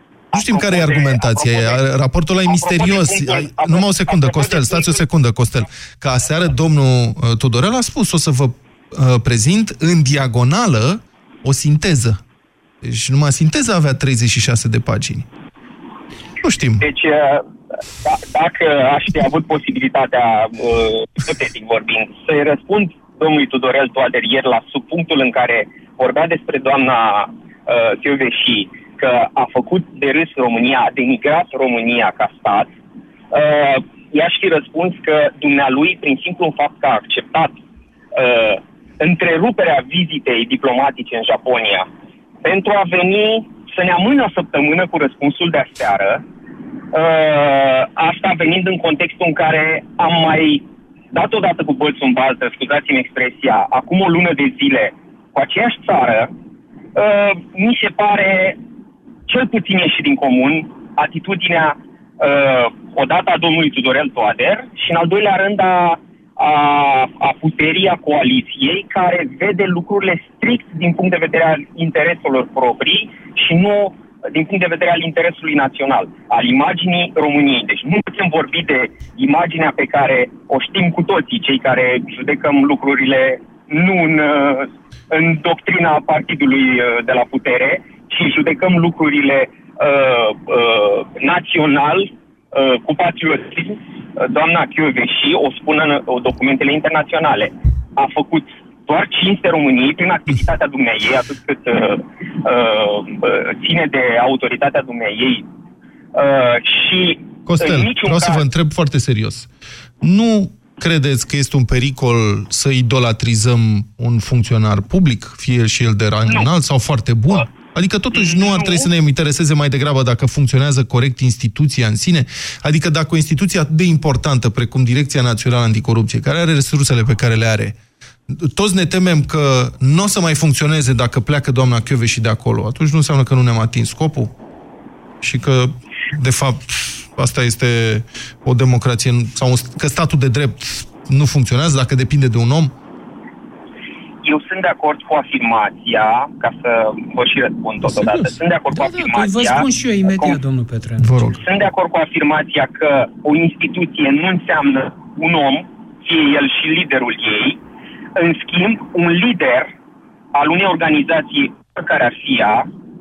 Nu știm care e argumentația. E- Raportul ăla e misterios. Ai- Numai o secundă, Costel, stați o secundă, Costel. Că aseară domnul uh, Tudorel a spus, o să vă uh, prezint în diagonală o sinteză. Deci numai sinteza avea 36 de pagini. Nu știm. Deci, uh, da- dacă aș fi avut posibilitatea, uh, ipotetic vorbind, să-i răspund domnului Tudorel Toader ieri la subpunctul în care vorbea despre doamna uh, Chioveși că a făcut de râs România, a denigrat România ca stat, uh, i-aș fi răspuns că dumnealui, prin simplu fapt că a acceptat uh, întreruperea vizitei diplomatice în Japonia pentru a veni să ne amână o săptămână cu răspunsul de aseară, uh, asta venind în contextul în care am mai dat odată cu bălțul în baltă, scuzați-mi expresia, acum o lună de zile cu aceeași țară, uh, mi se pare cel puțin ieșit din comun atitudinea uh, odată a domnului Tudorel Toader și în al doilea rând a, a, a puterii a coaliției care vede lucrurile strict din punct de vedere al intereselor proprii și nu din punct de vedere al interesului național, al imaginii României. Deci nu putem vorbi de imaginea pe care o știm cu toții, cei care judecăm lucrurile nu în, uh, în doctrina partidului uh, de la putere, ci judecăm lucrurile uh, uh, național, uh, cu patriotism. Uh, Doamna Chioveși o spun în uh, documentele internaționale. A făcut doar cinste României prin activitatea dumneai, atât cât uh, uh, uh, ține de autoritatea dumneai. Uh, și Costel, în niciun vreau caz... să vă întreb foarte serios. Nu credeți că este un pericol să idolatrizăm un funcționar public, fie el și el de rang înalt sau foarte bun? Adică totuși nu ar trebui să ne intereseze mai degrabă dacă funcționează corect instituția în sine? Adică dacă o instituție atât de importantă precum Direcția Națională Anticorupție, care are resursele pe care le are, toți ne temem că nu o să mai funcționeze dacă pleacă doamna și de acolo, atunci nu înseamnă că nu ne-am atins scopul? Și că, de fapt, asta este o democrație, sau un- că statul de drept nu funcționează dacă depinde de un om? Eu sunt de acord cu afirmația, ca să vă și răspund totodată, sunt de acord cu Păi afirmația... vă spun și eu imediat, domnul Petreanu. Vă rog. Sunt de acord cu afirmația că o instituție nu înseamnă un om, fie el și liderul ei. În schimb, un lider al unei organizații, care ar fi ea,